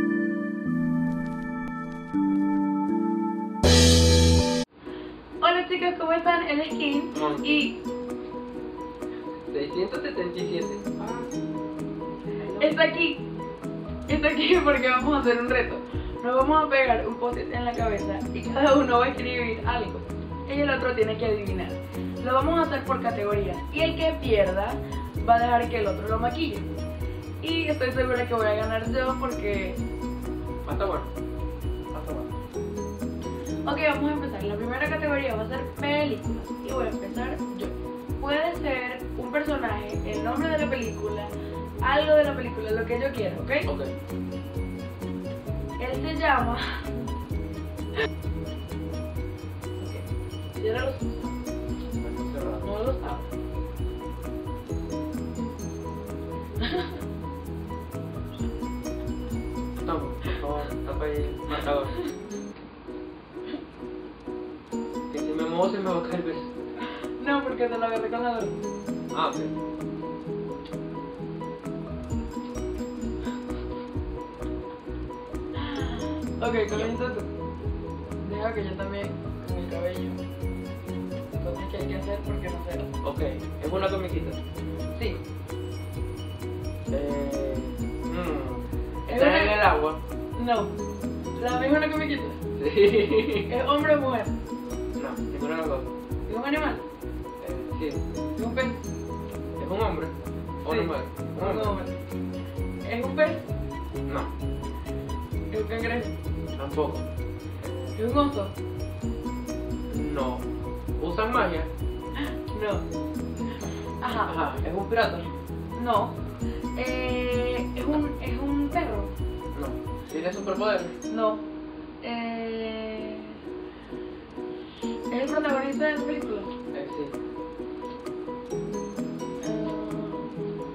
Hola chicos, ¿cómo están? Kim Mm. y 677. está aquí. Está aquí porque vamos a hacer un reto. Nos vamos a pegar un post en la cabeza y cada uno va a escribir algo. Y el otro tiene que adivinar. Lo vamos a hacer por categorías. Y el que pierda va a dejar que el otro lo maquille. Y estoy segura que voy a ganar yo porque Hasta bueno. Hasta bueno. Ok, vamos a empezar. La primera categoría va a ser películas. Y voy a empezar yo. Puede ser un personaje, el nombre de la película, algo de la película, lo que yo quiera, ¿ok? Ok. Él se llama. Ok. Cierra los ojos. Está cerrado. No los abro. El marcador. Que si me muevo se me va a caer el beso. No, porque te lo agarré con la. Ah, ok. Ok, comienza tú. Deja que yo también con el cabello. Cosas que hay que hacer porque no sé. Ok, es una comiquita. Sí. Eh. Mmm. Es Está en el agua. No. La misma una comiquita. Sí. ¿Es hombre o mujer? No, ninguna de las dos. ¿Es un animal? Eh, sí. ¿Es un pez? ¿Es un hombre? ¿O Sí. una mujer? Un hombre. ¿Es un pez? No, ¿Es un cangrejo? tampoco. ¿Es un oso? No. ¿Usan magia? No. Ajá. Ajá, es un pirata. No. Eh, ¿es, un, ¿Es un perro? ¿Tiene superpoderes? No. Eh, ¿Es el protagonista de la película? Eh, sí. Eh,